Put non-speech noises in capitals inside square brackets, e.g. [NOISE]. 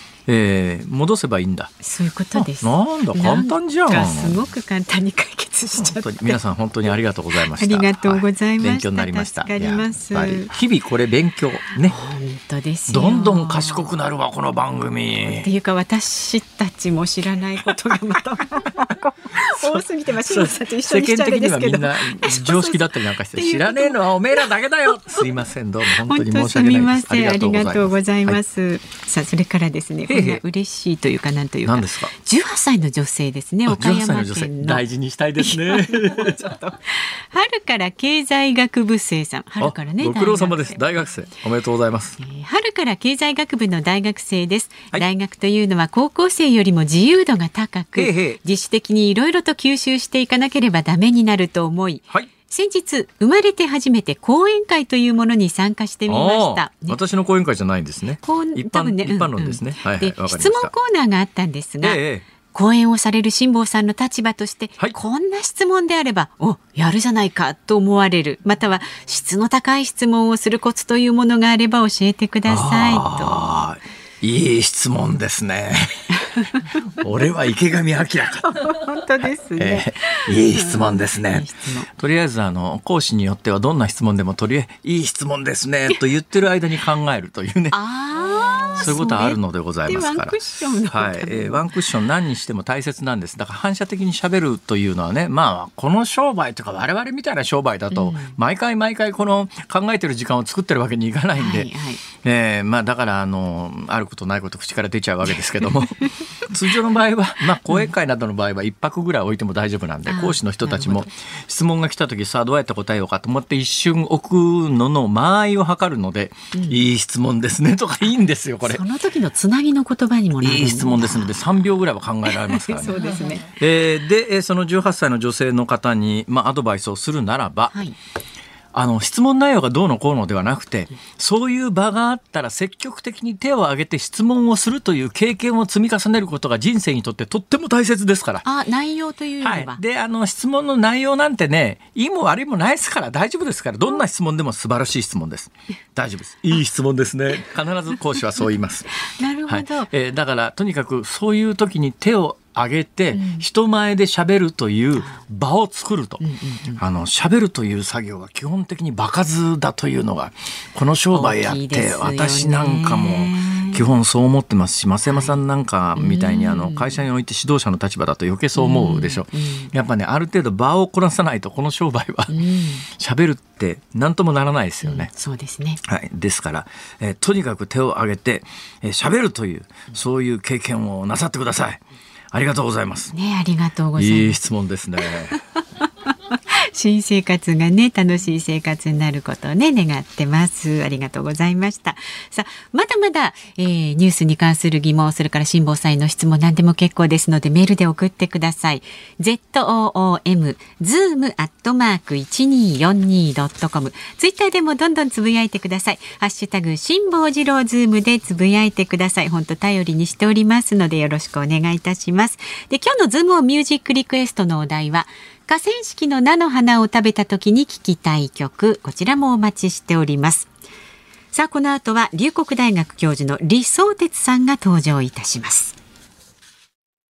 えー戻せばいいんだ。そういうことですあなんだ簡単じゃんすごく簡単に解決しちゃって本当に皆さん本当にありがとうございました。ありがとうございましたは勉強になりました。助かります日々これ勉強ね。本当ですよどんどん賢くなるわこの番組って。いうか私たちも知らないことがまた多 [LAUGHS] すぎてま世間的にですけど。はみんな常識だったりなんかして知らねえのはおめえらだけだよ。すいませんどうも本当本に申し訳ないです。ません。ありがとうございはます。さあそれからですね、嬉しいというかなんというか、何ですか？18歳の女性ですね。あ岡18歳の山女性県の大事にしたいですね。[LAUGHS] 春から経済学部生さん。春からね。あご苦労様です。大大学生おめでとうございます。えー春から経済学部の大学生です、はい大学というのは高校生よりも自由度が高く自主的にいろいろと吸収していかなければダメになると思いはい。先日生まれて初めて講演会というものに参加してみましたあー。私の講演会じゃないんですね。一般ね一般論ですね。はいはいで質問コーナーがあったんですが、ええ講演をされる辛坊さんの立場として、はいこんな質問であればおやるじゃないかと思われるまたは質の高い質問をするコツというものがあれば教えてくださいと。いい質問ですね。[LAUGHS] 俺は池上彰か。本当ですね。えーいい質問ですね。とりあえずあの講師によってはどんな質問でもとりあえずいい質問ですねと言ってる間に考えるというね。そういうことはあるのでございますから。はい、えーワンクッション何にしても大切なんです。だから反射的に喋るというのはね、まあこの商売とか我々みたいな商売だと、毎回毎回この考えてる時間を作ってるわけにいかないんで、はいはいえーまあだからあのあることないこと口から出ちゃうわけですけども、[LAUGHS] 通常の場合はまあ講演会などの場合は一泊ぐらい置いても大丈夫なんで、あー講師の人たちも質問が来た時さあどうやって答えようかと思って一瞬置くのの間合いを測るので、いい質問ですねとかいいんですよこれそ。の時のつなぎの言葉にもいい質問ですので3秒ぐらいは考えられますからね。[LAUGHS] そうですね。えーでえーその18歳の女性の方に、まあ、アドバイスをするならば、はい。あの質問内容がどうのこうのではなくてそういう場があったら積極的に手を挙げて質問をするという経験を積み重ねることが人生にとってとっても大切ですから。あ、内容というよは。は。、であの質問の内容なんてねいいも悪いもないですから大丈夫ですから。どんな質問でも素晴らしい質問です。大丈夫です。いい質問ですね。[LAUGHS] 必ず講師はそう言います。なるほはい。ど。えーだからとにかくそういう時に手を挙げて、人前で喋るという場を作ると、あの喋るという作業は基本的に場数だというのがこの商売やって、私なんかも基本そう思ってますし増山さんなんかみたいにあの会社において指導者の立場だと余計そう思うでしょ、やっぱねある程度場をこなさないとこの商売は喋るって何ともならないですよね。そうですね。はい、ですから、えーとにかく手を挙げて喋、えー喋るというそういう経験をなさってください。ありがとうございます。ね、ありがとうございます。いい質問ですね。新生活がね楽しい生活になることをね願ってます。ありがとうございました。さあまだまだ、えーニュースに関する疑問それから辛坊さんへの質問何でも結構ですのでメールで送ってください。ZOOM zoom アットマーク 1242.com ツイッターでもどんどんつぶやいてください。ハッシュタグ辛坊治郎ズームでつぶやいてください。本当頼りにしておりますのでよろしくお願いいたします。で今日のズームをミュージックリクエストのお題は河川敷の菜の花を食べた時に聴きたい曲こちらもお待ちしております。さあこの後は龍谷大学教授の李相哲さんが登場いたします。